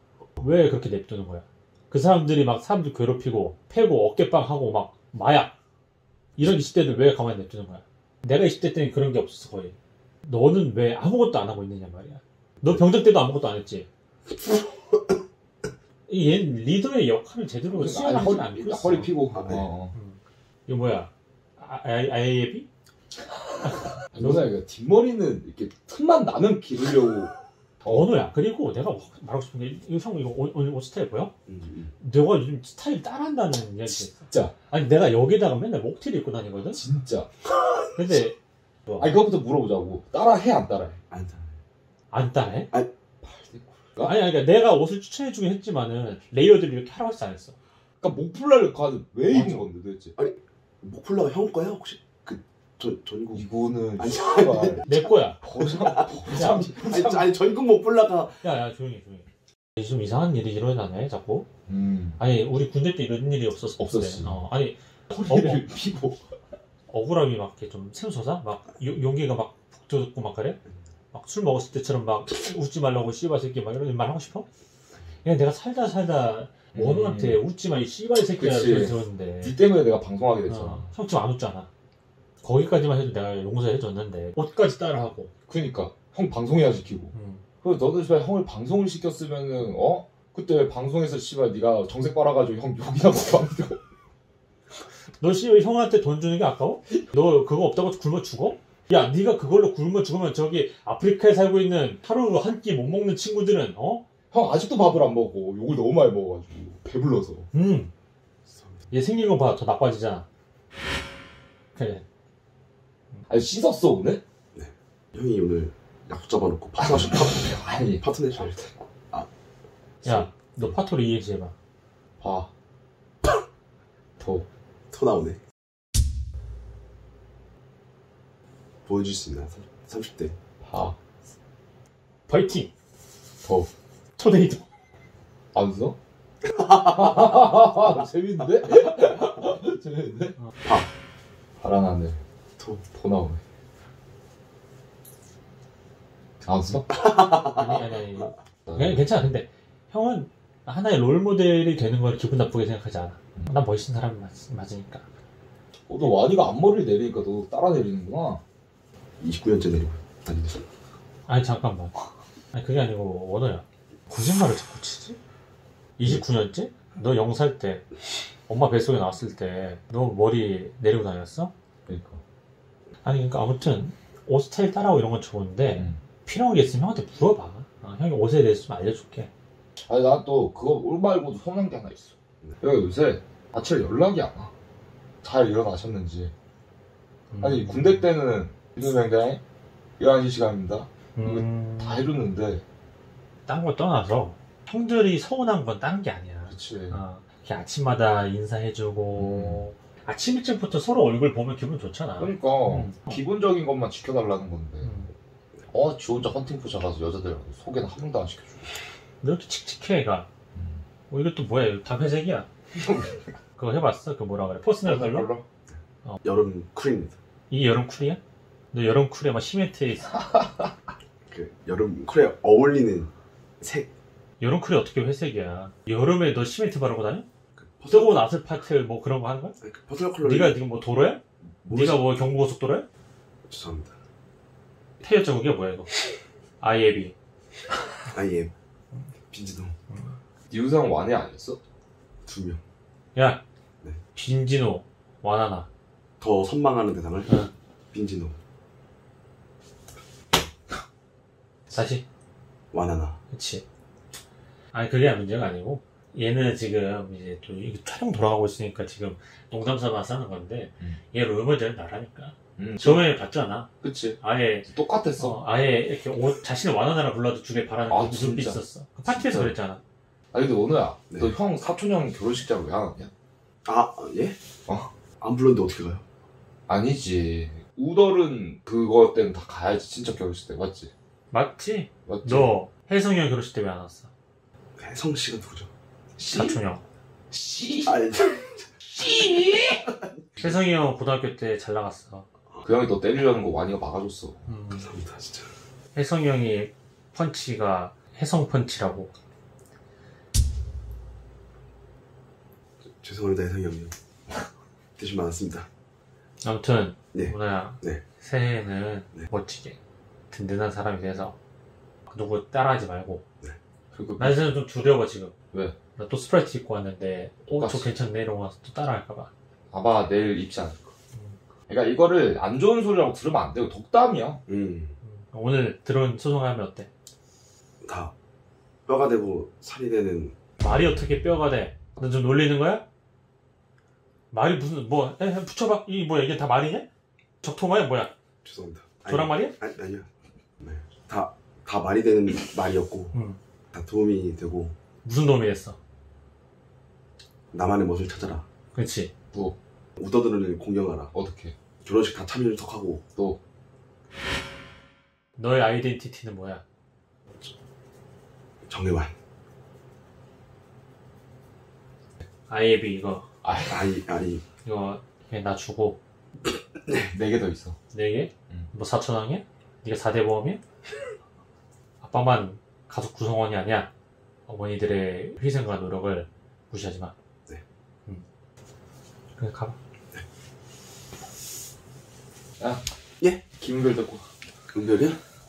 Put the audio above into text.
어. 왜 그렇게 냅두는 거야? 그 사람들이 막 사람들 괴롭히고 패고 어깨빵 하고 막 마약 이런 20대들 왜 가만히 냅두는 거야? 내가 20대 때는 그런 게 없었어 거의. 너는 왜 아무것도 안 하고 있느냐 말이야. 너 병장 때도 아무것도 안 했지. 얘 리더의 역할을 제대로 아니, 수행하지 허리, 않고 있어. 허리 피고. 아, 네. 어. 이거 뭐야? 아, 아, 아이예비? 너가 이거 뒷머리는 이렇게 틈만 나면 기르려고. 언어야. 그리고 내가 말하고 싶은 게 이거 형 이거 옷, 오늘 옷 스타일 보여? 음, 음. 내가 요즘 스타일 따라한다는 이야기 있어. 진짜. 아니 내가 여기다가 맨날 목티를 입고 다니거든? 진짜. 근데 아니 그것부터 물어보자고. 따라해 안 따라해? 안 돼. 안 따라해? 어? 아니 아니 그러니까 내가 옷을 추천해 주긴 했지만은 레이어드를 이렇게 하라고 했지 안 했어 그러니까 목플라를 가는 왜. 입은 건데 도대체? 목폴라가 형 거야? 혹시? 그, 전, 전국. 이거는 아니, 씨발 내 거야 버장 버장 아니, 아니, 전국 목폴라가. 야야 조용히 해, 조용히 해. 좀 이상한 일이 일어나네 자꾸 음 아니 우리 군대 때 이런 일이 없었을 없었지. 때 어, 아니 허리를 피고 억울함이 막 이렇게 좀 샘솟아? 막 요- 용기가 막 북돋고 막 그래? 막 술 먹었을 때처럼 막 웃지 말라고 씨발 새끼 막 이런 말 하고 싶어? 그냥 내가 살다 살다 원우한테 웃지 마이 씨발 새끼야 그치. 소리 들었는데 니 때문에 내가 방송하게 됐잖아. 어, 형 지금 안 웃잖아. 거기까지만 해도 내가 용서해줬는데 옷까지 따라하고. 그러니까 형 방송해야 시키고. 음. 그리고 너도 씨발 형을 방송을 시켰으면은 어 그때 방송에서 씨발 네가 정색 빨아가지고 형 욕이나 먹고 너 씨발 형한테 돈 주는 게 아까워? 너 그거 없다고 굶어 죽어? 야, 네가 그걸로 굶어 죽으면 저기 아프리카에 살고 있는 하루 한 끼 못 먹는 친구들은 어? 형 아직도 밥을 안 먹고 욕을 너무 많이 먹어가지고 배불러서. 음. 얘 생긴 거 봐, 더 나빠지잖아. 그래. 아니 씻었어 오늘? 형이 오늘 약속 잡아놓고 파트너십, 파트, 아니 파트너십. 야, 너 파토를 이해지 해봐. 봐. 더. 터 나오네. 보여줄 수 있나? 30대. 봐. 파이팅! 더. 토네이도. 안 써? 재밌는데? 재밌는데? 봐. 파란 하늘. 더. 더 나오네. 안 써? 아니, 아니, 아니. 그냥 괜찮아. 근데 형은 하나의 롤 모델이 되는 걸 기분 나쁘게 생각하지 않아. 난 멋있는 사람 맞, 맞으니까. 어, 너 와니가 앞머리를 내리니까 너 따라 내리는구나. 29년째 내리고 다니는 아니 잠깐만. 아니 그게 아니고 원호야. 거짓말을 자꾸 치지? 29년째? 너 0살 때 엄마 뱃속에 나왔을 때 너 머리 내리고 다녔어? 그러니까. 아니 그러니까 아무튼 옷 스타일 따라하고 이런 건 좋은데 음. 필요한 게 있으면 형한테 물어봐. 어, 형이 옷에 대해서 좀 알려줄게. 아니 나 또 그거 올 말고도 서운한 게 하나 있어. 내가 요새 아침에 연락이 안 와. 잘 일어나셨는지. 음. 아니 군대 때는 인후명장에 11시 시간입니다. 음, 다 해줬는데. 딴 거 떠나서 형들이 서운한 건 딴 게 아니야. 그렇지. 어, 이렇게 아침마다 인사해주고 아침 일찍부터 서로 얼굴 보면 기분 좋잖아. 그러니까 음. 기본적인 것만 지켜달라는 건데. 음. 어, 지 혼자 헌팅포차 가서 여자들 소개는 한 명도 안 시켜줘. 너 이렇게 칙칙해 얘가. 어, 이거 또 뭐야? 이거 다 회색이야. 그거 해봤어? 그 뭐라 그래? 퍼스널 컬러? 여름 쿨입니다. 이게 여름 쿨이야? 너 여름 쿨에 막 시멘트에 있어. 그 여름 쿨에 어울리는 색. 여름 쿨이 어떻게 회색이야? 여름에 너 시멘트 바르고 다녀? 그 뜨거운 아스팔트 뭐 그런 거 하는 거야? 아니, 그 퍼스널 컬러. 네가 지금 뭐 도로야? 모르시- 네가 뭐 경부고속도로야? 죄송합니다. 태엽 자국이야 뭐야 이거? 아이앱이. 아예 빈지동 네 우상 완해 아니었어? 두 명. 야, 네. 빈진호, 와나나. 더 선망하는 대상을 응. 빈지노 다시. 와나나. 그치. 아니, 그게 문제가 아니고, 얘는 지금 이제 또 이거 촬영 돌아가고 있으니까 지금 농담 삼아서 하는 건데, 음. 얘 롤모델 나라니까. 응. 저번에 봤잖아. 그치. 아예, 똑같았어. 어, 아예 이렇게 옷, 자신을 와나나라 불러도 두개 바라는 아, 그 눈빛 진짜. 있었어. 그 파티에서 진짜. 그랬잖아. 아니 근데 오늘야, 네. 너형 사촌 형 결혼식장 왜 안 왔냐? 아 예? 어. 안 불렀는데 어떻게 가요? 아니지. 우덜은 그거 때는 다 가야지. 친척 결혼식 때 맞지? 맞지? 맞지? 너 혜성이 형 결혼식 때 왜 안 왔어? 혜성 씨가 누구죠? 사촌 형. 씨. 아니 혜성이 형 고등학교 때 잘 나갔어. 그 형이 너 때리려는 거 와니가 막아줬어. 음. 감사합니다 진짜. 혜성이 형이 펀치가 혜성 펀치라고. 죄송합니다 혜성이 형님. 대신 많았습니다. 아무튼 네. 문화야 네. 새해에는 네. 멋지게 든든한 사람이 돼서 누구 따라하지 말고 그리고 난 사실 좀 두려워 지금 왜? 나또 스프라이트 입고 왔는데 오, 저 똑같이. 괜찮네 이러고 와서 또 따라할까봐 아마 내일 입지 않을까. 음. 그러니까 이거를 안 좋은 소리라고 들으면 안 돼요. 독담이야. 음. 오늘 들어온 소송하면 어때? 다 뼈가 되고 살이 되는 말이 어떻게 뼈가 돼? 너 좀 놀리는 거야? 말이 무슨 뭐 에, 에, 붙여봐 이 뭐야 이게 다 말이냐? 적토마야 뭐야? 죄송합니다. 아니, 조랑 말이야? 아니 아니요. 네. 다, 다 말이 되는 말이었고 응. 다 도움이 되고 무슨 도움이 됐어? 나만의 멋을 찾아라. 그렇지 또 우더들을 공경하라. 어떻게? 결혼식 다 참여를 턱하고 또 너의 아이덴티티는 뭐야? 정해만 아이비 이거 아이 아니 이거 그냥 나 주고 네 개 더 있어. 네 개? 응. 뭐 4천 원이야? 네가 4대 보험이야? 아빠만 가족 구성원이 아니야. 어머니들의 희생과 노력을 무시하지 마. 네. 응. 그래 가봐. 김은별 듣고. 은별이야?